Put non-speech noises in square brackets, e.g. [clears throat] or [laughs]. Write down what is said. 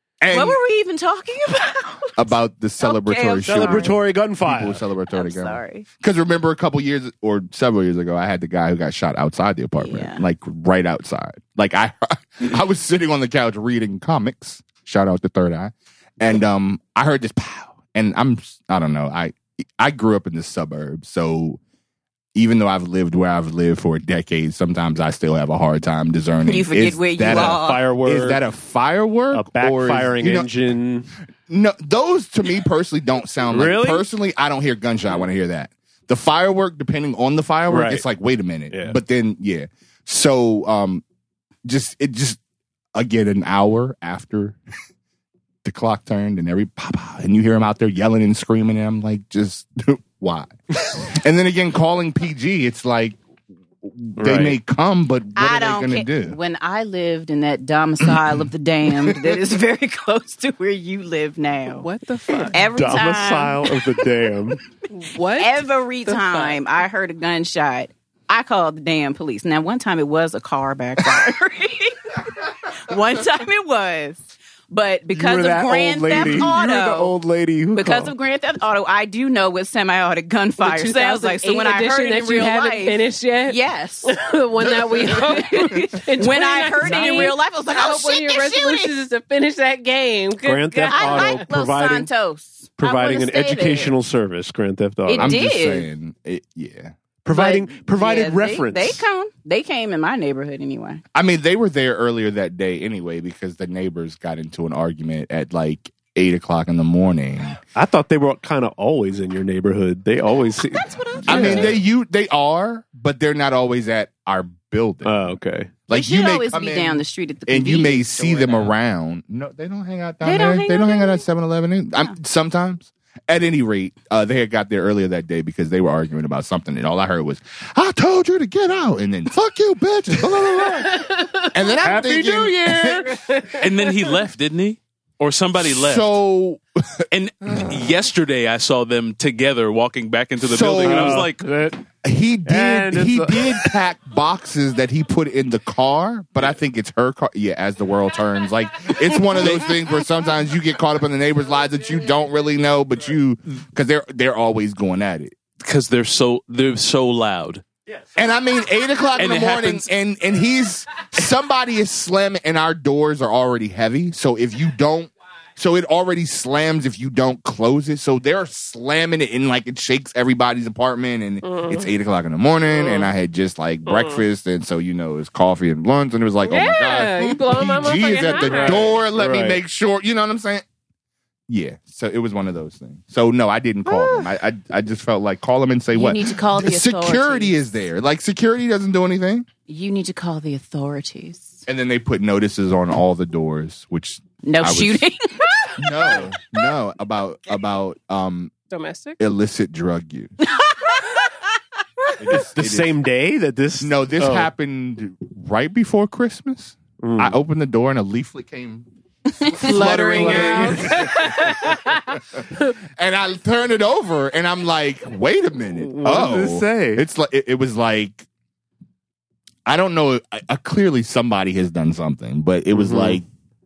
And what were we even talking about? [laughs] about the celebratory I'm shooting. sorry. Celebratory gunfire. People celebratory I'm gun. sorry. Because remember, a couple years or several years ago, I had the guy who got shot outside the apartment, Yeah. like right outside. Like I, [laughs] I was sitting on the couch reading comics. Shout out to Third Eye, and um, I heard this pow, and I'm I don't know. I I grew up in the suburbs, so even though I've lived where I've lived for a decade, sometimes I still have a hard time discerning. You forget is where you that are. A, Firework. is that a firework? a or is- backfiring you know, engine? no, those to me personally don't sound like. Really? Personally, I don't hear gunshot when I hear that. The firework, depending on the firework, Right. it's like wait a minute. Yeah. But then yeah, so um, just it just again an hour after [laughs] the clock turned and every pop and you hear him out there yelling and screaming and I'm like just [laughs] [laughs] why? and then again calling PG, it's like they Right. may come, but what I are don't care. they going to do? When I lived in that domicile [clears throat] of the damned that is very [laughs] close to where you live now. What the fuck? Every time, Domicile of the [laughs] damn. What? every The fuck? time I heard a gunshot, I called the damn police. Now, one time it was a car backfiring. [laughs] one time it was, but because you were of that Grand old Theft lady. You were the Auto, old lady who because called. of Grand Theft Auto, I do know what semi-auto gunfire The sounds like. So when I 2008 heard edition it that in you real haven't life, finished yet. yes. [laughs] the one that [laughs] we hope. when I heard it in real life, I was like, I "Oh hope one shit, of your they're shooting!" resolutions is to finish that game. Good [laughs] Grand Theft God. [laughs] I Auto like Los providing- Santos. [laughs] providing an stay there. educational service, Grand Theft Auto. It I'm did. just saying, it, yeah. providing But, yeah, provided they- reference. They, come. They came in my neighborhood anyway. I mean, they were there earlier that day anyway because the neighbors got into an argument at like eight o'clock in the morning. I thought they were kind of always in your neighborhood. They always. See- That's what I'm. I mean, saying. they you they are, but they're not always at our [laughs] building. oh, okay. like they should you may always come be in down the street at the and you may convenience see store, them though. around. No, they don't hang out down They there. don't hang they out don't hang down out at 7-Eleven. I'm, sometimes. At any rate, uh, they had got there earlier that day because they were arguing about something, and all I heard was, "I told you to get out," and then "fuck you, bitch," [laughs] and, blah, blah, blah, blah. and then I'm Happy thinking, New Year! [laughs] And then he left, didn't he? Or somebody left. So uh, and yesterday I saw them together walking back into the So- building, and I was Uh, like, that- He did. And it's he a- did pack boxes that he put in the car, but I think it's her car. Yeah, as the world turns, like it's one of those things where sometimes you get caught up in the neighbors' lives that you don't really know, but you because they're they're always going at it. because they're so they're so loud. And I mean, eight o'clock in And the it morning, happens- and and he's somebody is slamming, and our doors are already heavy. So if you don't, so it already slams if you don't close it. So they're slamming it in like it shakes everybody's apartment, and Mm. it's eight o'clock in the morning, and I had just like breakfast, and so you know it's coffee and lunch, and it was like, oh Yeah, my you god, blowing my PG is motherfucking at the mind. door. Let me Right. make sure. You know what I'm saying? Yeah, so it was one of those things. So no, I didn't call him. I, I I just felt like call him and say You what need to call the authorities. security is there. Like security doesn't do anything. You need to call the authorities. And then they put notices on all the doors, which No I was- shooting. [laughs] no, no about about um Domestic. illicit [laughs] drug use. It's the It is- same day that this. No, this Oh. happened right before Christmas. Mm. I opened the door and a [laughs] leaflet came Fluttering out. and I turned it over and I'm like, wait a minute. What oh, does it say? It's like it, it was like I don't know. I, I, clearly, somebody has done something, but it was Mm-hmm. Mhm. like